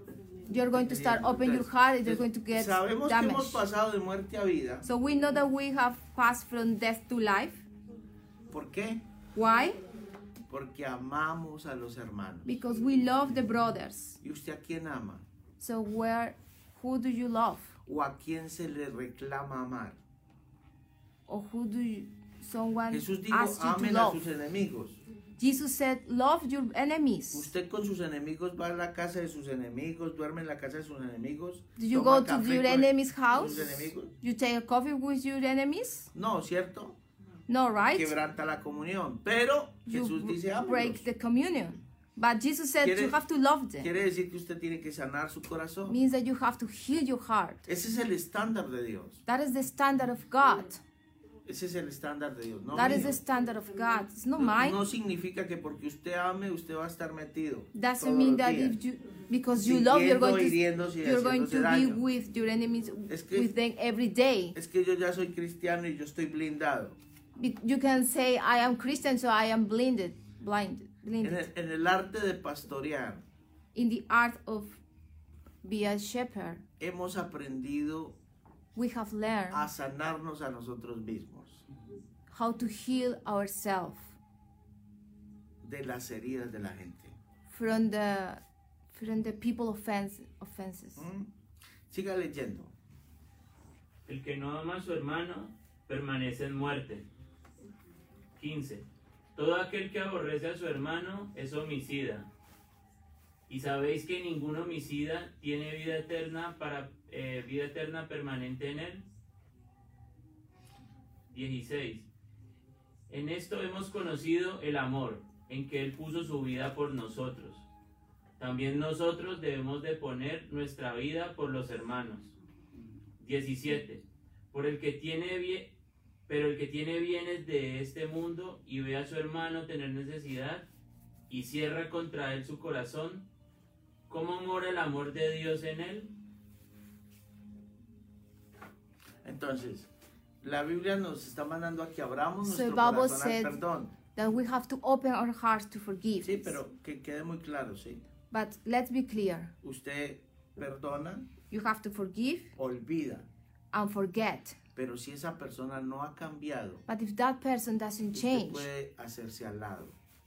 You're going to start open your heart and you're going to get Sabemos que hemos damaged. pasado de muerte a vida. So we know that we have passed from death to life. ¿Por qué? Why? Porque amamos a los hermanos. Because we love the brothers. ¿Y usted a quién ama? So where who do you love? ¿O a quién se le reclama amar? Or who do you, someone Jesús dijo, asks you to amen a love? sus enemigos. Jesus said, love your enemies. Usted con sus enemigos va a la casa de sus enemigos, duerme en la casa de sus enemigos. Do you toma go to café your con enemy's sus house? enemigos. You take a coffee with your enemies? No, ¿cierto? No, right? Quebranta la comunión. Pero Jesús You dice, ámalos. break the communion. But Jesus said Quiere- you have to love them. Quiere decir que usted tiene que sanar su corazón. Means that you have to heal your heart. Ese es el estándar de Dios. That is the standard of God. Ese es el estándar de Dios. No That mío. is the standard of God. It's not no, mine. no significa que porque usted ame, usted va a estar metido. Doesn't todos mean los that días. if you because you love you're Sintiendo, going to hiriéndose y you're going to haciéndose be daño. with your enemies Es que- with them every day. Es que yo ya soy cristiano y yo estoy blindado. Be- You can say I am Christian so I am blinded, blinded, En blinded el, en el arte de pastorear, in the art of be a shepherd. hemos aprendido We have learned a sanarnos a nosotros mismos how to heal ourselves de las heridas de la gente. from the from the people offense offenses. ¿Mm? Siga leyendo. El que no ama a su hermano permanece en muerte. 15. Todo aquel que aborrece a su hermano es homicida. Y sabéis que ningún homicida tiene vida eterna para eh, vida eterna permanente en él. 16. En esto hemos conocido el amor en que él puso su vida por nosotros. También nosotros debemos de poner nuestra vida por los hermanos. 17. Por el que tiene bien, pero el que tiene bienes de este mundo y ve a su hermano tener necesidad y cierra contra él su corazón, ¿cómo mora el amor de Dios en él? Entonces, la Biblia nos está mandando a que abramos So nuestro Bible corazón al said- perdón. That we have to open our hearts to forgive. Sí, pero que quede muy claro, ¿sí? But let's be clear. Usted perdona, You have to forgive olvida, and forget. pero si esa persona no ha cambiado, But if that person doesn't usted change, puede hacerse al lado.